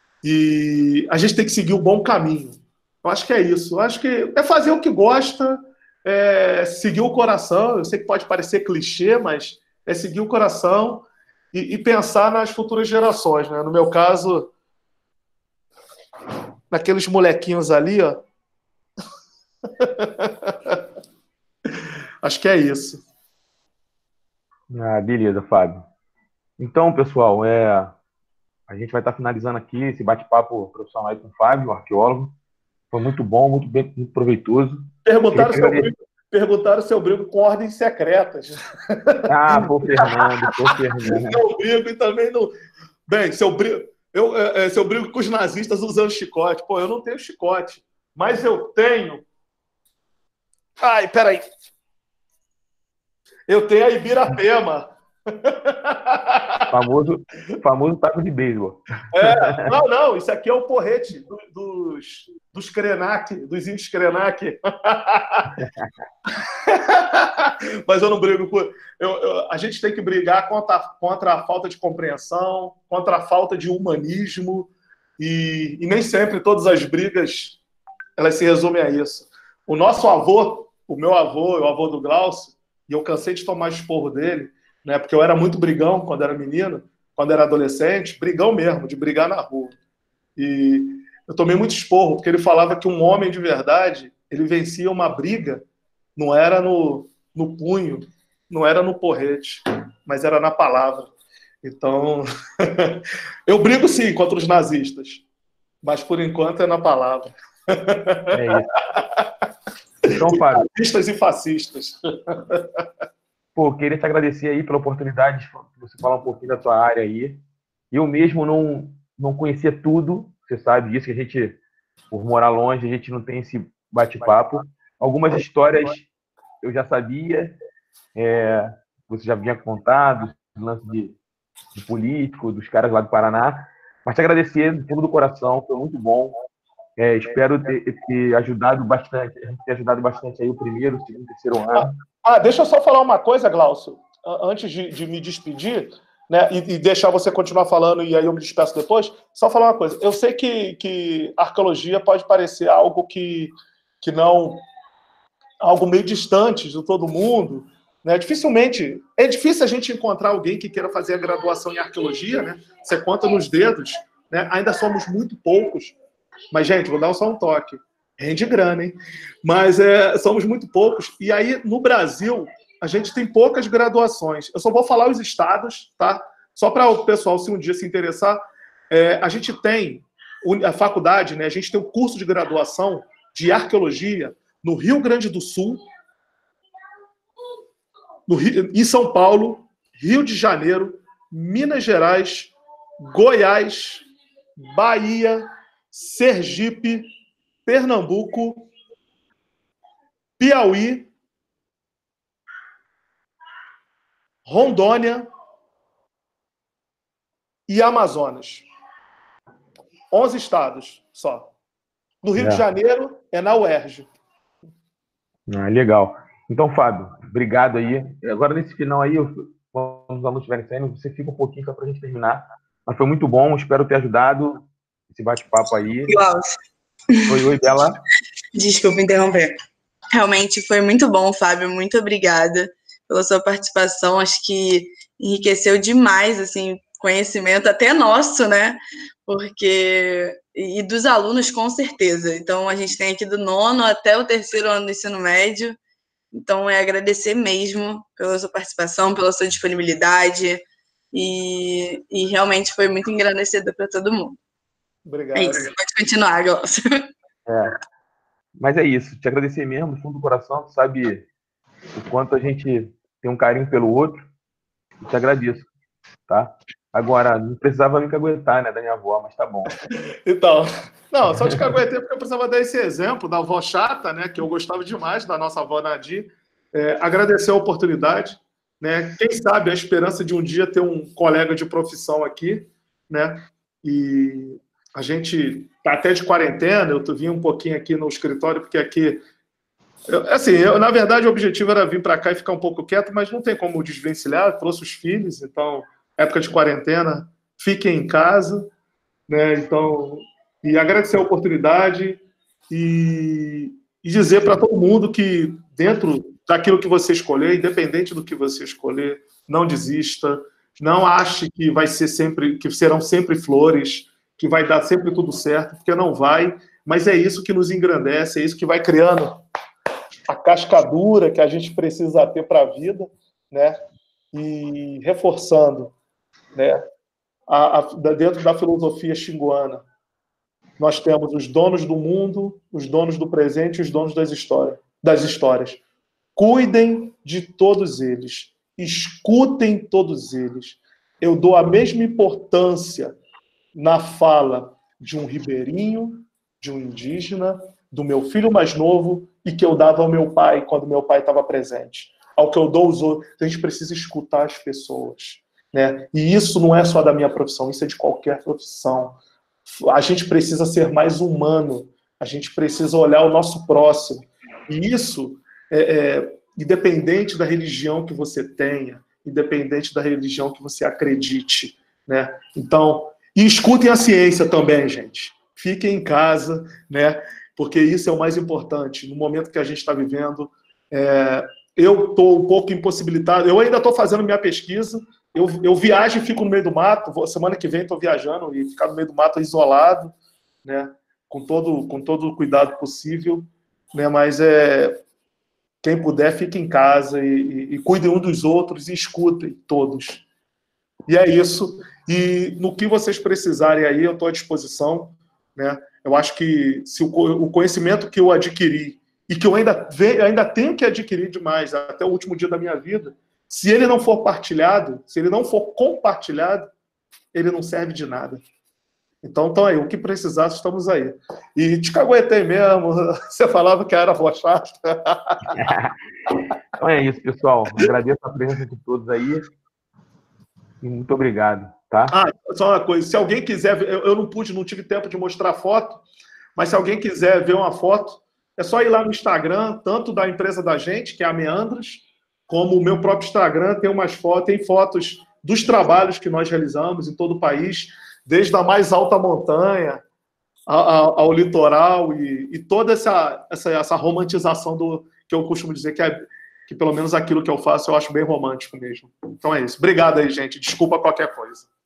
E a gente tem que seguir o bom caminho. Eu acho que é isso. Eu acho que é fazer o que gosta, é seguir o coração. Eu sei que pode parecer clichê, mas é seguir o coração e, e pensar nas futuras gerações. Né? No meu caso, naqueles molequinhos ali, ó. Acho que é isso. Ah, beleza, Fábio. Então, pessoal, é, a gente vai estar finalizando aqui esse bate-papo profissional com o Fábio, arqueólogo. Foi muito bom, muito bem, muito proveitoso. Perguntaram se, eu brinco, perguntaram se eu brinco com ordens secretas. Ah, pô, Fernando, pô, Fernando. Eu brinco e também não. Bem, se eu brinco, eu, é, é, se eu brinco com os nazistas usando chicote, pô, eu não tenho chicote, mas eu tenho. Ai, peraí. Eu tenho a Ibirapema. famoso, famoso taco de beisebol. É, não, não, isso aqui é o porrete do, dos, dos Krenak, dos índios Krenak. Mas eu não brigo por. Eu, eu, a gente tem que brigar contra, contra a falta de compreensão, contra a falta de humanismo, e, e nem sempre todas as brigas elas se resumem a isso. O nosso avô, o meu avô, o avô do Glaucio, e eu cansei de tomar esporro dele, né? Porque eu era muito brigão quando era menino, quando era adolescente, brigão mesmo, de brigar na rua. E eu tomei muito esporro, porque ele falava que um homem de verdade, ele vencia uma briga, não era no, no punho, não era no porrete, mas era na palavra. Então, eu brigo sim contra os nazistas, mas por enquanto é na palavra. É isso. Então, Fábio. Fascistas e fascistas. Pô, queria te agradecer aí pela oportunidade de você falar um pouquinho da tua área aí. Eu mesmo não, não conhecia tudo, você sabe disso, que a gente, por morar longe, a gente não tem esse bate-papo. Algumas histórias eu já sabia, é, você já vinha contado, lance de, de político, dos caras lá do Paraná. Mas te agradecer do fundo do coração, foi muito bom. É, espero ter, ter, ajudado bastante, ter ajudado bastante aí o primeiro, segundo, terceiro ano. Ah, deixa eu só falar uma coisa, Glaucio, antes de, de me despedir. Né, e, e, deixar você continuar falando e aí eu me despeço depois, só falar uma coisa. Eu sei que, que arqueologia pode parecer algo que, que não. algo meio distante de todo mundo. Né? Dificilmente. É difícil a gente encontrar alguém que queira fazer a graduação em arqueologia, né? Você conta nos dedos, né? Ainda somos muito poucos. Mas, gente, vou dar só um toque. Rende grana, hein? Mas é, somos muito poucos. E aí, no Brasil, a gente tem poucas graduações. Eu só vou falar os estados, tá? Só para o pessoal, se um dia se interessar. É, a gente tem a faculdade, né? A gente tem o um curso de graduação de arqueologia no Rio Grande do Sul, no Rio, em São Paulo, Rio de Janeiro, Minas Gerais, Goiás, Bahia, Sergipe, Pernambuco, Piauí Rondônia e Amazonas. 11 estados só. No Rio é. de Janeiro é na UERJ. Ah, legal. Então, Fábio, obrigado aí. Agora, nesse final aí, quando os alunos estiverem saindo, você fica um pouquinho só para a gente terminar. Mas foi muito bom, espero ter ajudado esse bate-papo aí. Klaus. Oi, oi, Bela. Desculpa interromper. Realmente foi muito bom, Fábio. Muito obrigada pela sua participação. Acho que enriqueceu demais, assim, conhecimento até nosso, né? Porque e dos alunos com certeza. Então a gente tem aqui do nono até o terceiro ano do ensino médio. Então é agradecer mesmo pela sua participação, pela sua disponibilidade e, e realmente foi muito engrandecedor para todo mundo. Obrigado. É isso, pode continuar, Glaucio. É. Mas é isso, te agradecer mesmo, do fundo do coração, tu sabe o quanto a gente tem um carinho pelo outro. Te agradeço, tá? Agora, não precisava me caguetar, né, da minha avó, mas tá bom. Então, não, só te caguetei porque eu precisava dar esse exemplo da avó chata, né, que eu gostava demais da nossa avó Nadir. É, agradecer a oportunidade, né? Quem sabe a esperança de um dia ter um colega de profissão aqui, né? E a gente tá até de quarentena, eu vim um pouquinho aqui no escritório, porque aqui eu, assim, eu, na verdade, o objetivo era vir para cá e ficar um pouco quieto, mas não tem como desvencilhar. Trouxe os filhos, então, época de quarentena, fiquem em casa, né? Então, e agradecer a oportunidade e, e dizer para todo mundo que dentro daquilo que você escolher, independente do que você escolher, não desista, não ache que vai ser sempre, que serão sempre flores, que vai dar sempre tudo certo, porque não vai. Mas é isso que nos engrandece, é isso que vai criando a cascadura que a gente precisa ter para a vida, né? E reforçando, né? A, a, dentro da filosofia xinguana, nós temos os donos do mundo, os donos do presente e os donos das histórias. Das histórias. Cuidem de todos eles, escutem todos eles. Eu dou a mesma importância na fala de um ribeirinho, de um indígena, do meu filho mais novo e que eu dava ao meu pai quando meu pai estava presente. Ao que eu dou aos outros. A gente precisa escutar as pessoas. Né? E isso não é só da minha profissão, isso é de qualquer profissão. A gente precisa ser mais humano, a gente precisa olhar o nosso próximo. E isso, é, é, independente da religião que você tenha, independente da religião que você acredite. Né? Então, e escutem a ciência também, gente. Fiquem em casa, né? Porque isso é o mais importante no momento que a gente está vivendo. É, eu estou um pouco impossibilitado, eu ainda estou fazendo minha pesquisa, eu, eu viajo e fico no meio do mato, semana que vem estou viajando e ficar no meio do mato isolado, né, com todo, com todo o cuidado possível, né, mas é, quem puder, fique em casa e, e, e um dos outros e escutem todos. E é isso. E no que vocês precisarem aí, eu estou à disposição. Né? Eu acho que se o, conhecimento que eu adquiri e que eu ainda, ainda tenho que adquirir demais até o último dia da minha vida, se ele não for partilhado, se ele não for compartilhado, ele não serve de nada. Então, então aí, o que precisar, estamos aí. E te caguetei mesmo, você falava que era chata. então é isso, pessoal. Agradeço a presença de todos aí. E muito obrigado. Tá? Ah, só uma coisa, se alguém quiser, eu, eu não pude, não tive tempo de mostrar foto, mas se alguém quiser ver uma foto, é só ir lá no Instagram, tanto da empresa da gente, que é a Meandros, como o meu próprio Instagram tem umas fotos, tem fotos dos trabalhos que nós realizamos em todo o país, desde a mais alta montanha ao, ao litoral e, e, toda essa, essa, essa romantização do que eu costumo dizer que é que pelo menos aquilo que eu faço eu acho bem romântico mesmo. Então é isso. Obrigado aí, gente. Desculpa qualquer coisa.